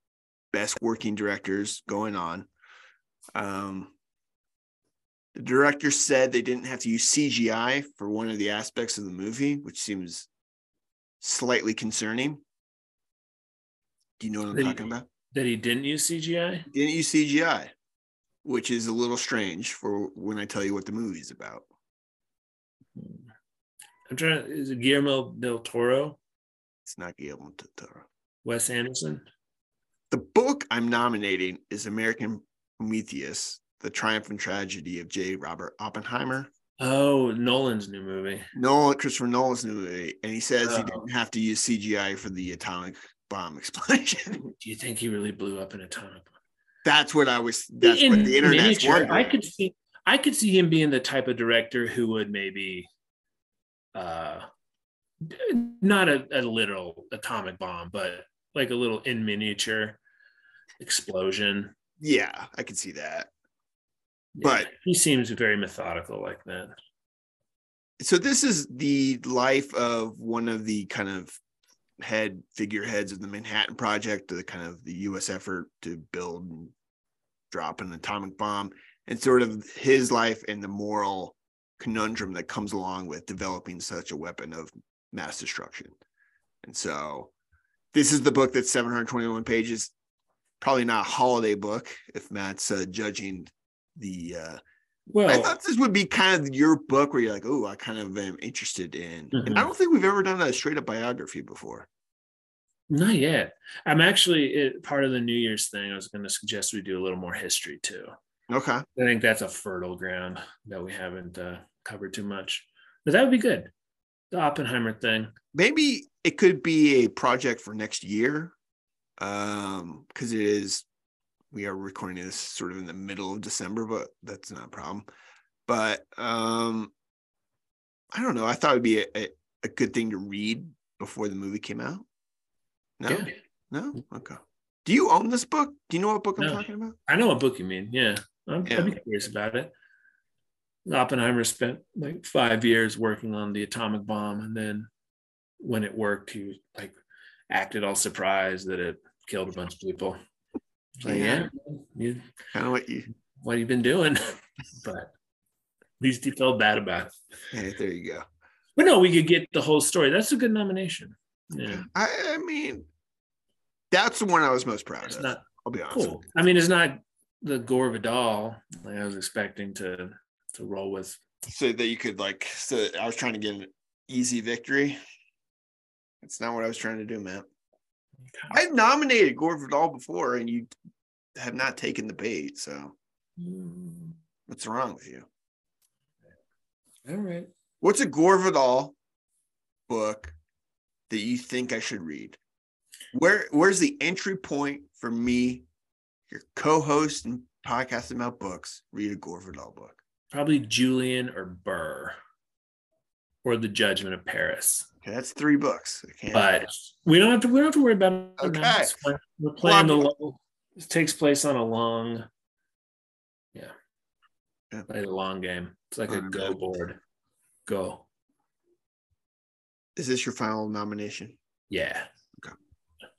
best working directors going on. Um, the director said they didn't have to use CGI for one of the aspects of the movie, which seems slightly concerning. Do you know what I'm That he- talking about? That he didn't use CGI? Didn't use CGI, which is a little strange for when I tell you what the movie's about. Hmm. I'm trying to, is it Guillermo del Toro? It's not Guillermo del Toro. Wes Anderson? The book I'm nominating is American Prometheus, The Triumph and Tragedy of J. Robert Oppenheimer. Oh, Nolan's new movie. Nolan, Christopher Nolan's new movie, and he says he Oh. didn't have to use CGI for the atomic bomb explosion. Do you think he really blew up an atomic bomb? That's what I was. That's what the internet's miniature, wondering. I could see I could see him being the type of director who would maybe uh not a, a literal atomic bomb, but like a little in miniature explosion. yeah, I could see that. Yeah, But- he seems very methodical like that. so this is the life of one of the kind of head figureheads of the Manhattan Project, the kind of the U.S. effort to build and drop an atomic bomb and sort of his life and the moral conundrum that comes along with developing such a weapon of mass destruction. And so this is the book that's 721 pages. Probably not a holiday book if Matt's uh, judging the. Uh, Well, I thought this would be kind of your book where you're like, oh, I kind of am interested in. Mhm. And I don't think we've ever done a straight up biography before. not yet. I'm actually it, part of the New Year's thing. I was going to suggest we do a little more history too. Okay. I think that's a fertile ground that we haven't uh, covered too much. But that would be good. The Oppenheimer thing. maybe it could be a project for next year um because it is we are recording this sort of in the middle of december but that's not a problem but um i don't know i thought it'd be a, a, a good thing to read before the movie came out no Yeah. no okay do you own this book do you know what book i'm talking about I know what book you mean. Yeah. I'm, Yeah. I'd be curious about it. Oppenheimer spent like five years working on the atomic bomb. And then when it worked, he like acted all surprised that it killed a bunch of people. Like, Yeah. yeah, you, kind of what you what you've been doing? but at least you felt bad about it. hey, there you go But no, we could get the whole story. That's a good nomination. Yeah. i i mean that's the one i was most proud It's of not i'll be honest cool. I mean, it's not the Gore Vidal like I was expecting to to roll with. so that you could like so i was trying to get an easy victory that's not what i was trying to do man i've nominated gore vidal before and you have not taken the bait so. Mm, what's wrong with you? All right. what's a gore vidal book that you think i should read? Where where's the entry point for me your co-host and podcasting about books read a gore vidal book? Probably Julian or Burr or The Judgment of Paris. Okay that's three books I But we don't have to. We don't have to worry about it. Okay. We're playing the. Long- It takes place on a long. Yeah. Yeah. Play the long game. It's like a go board. Go. is this your final nomination Yeah. Okay.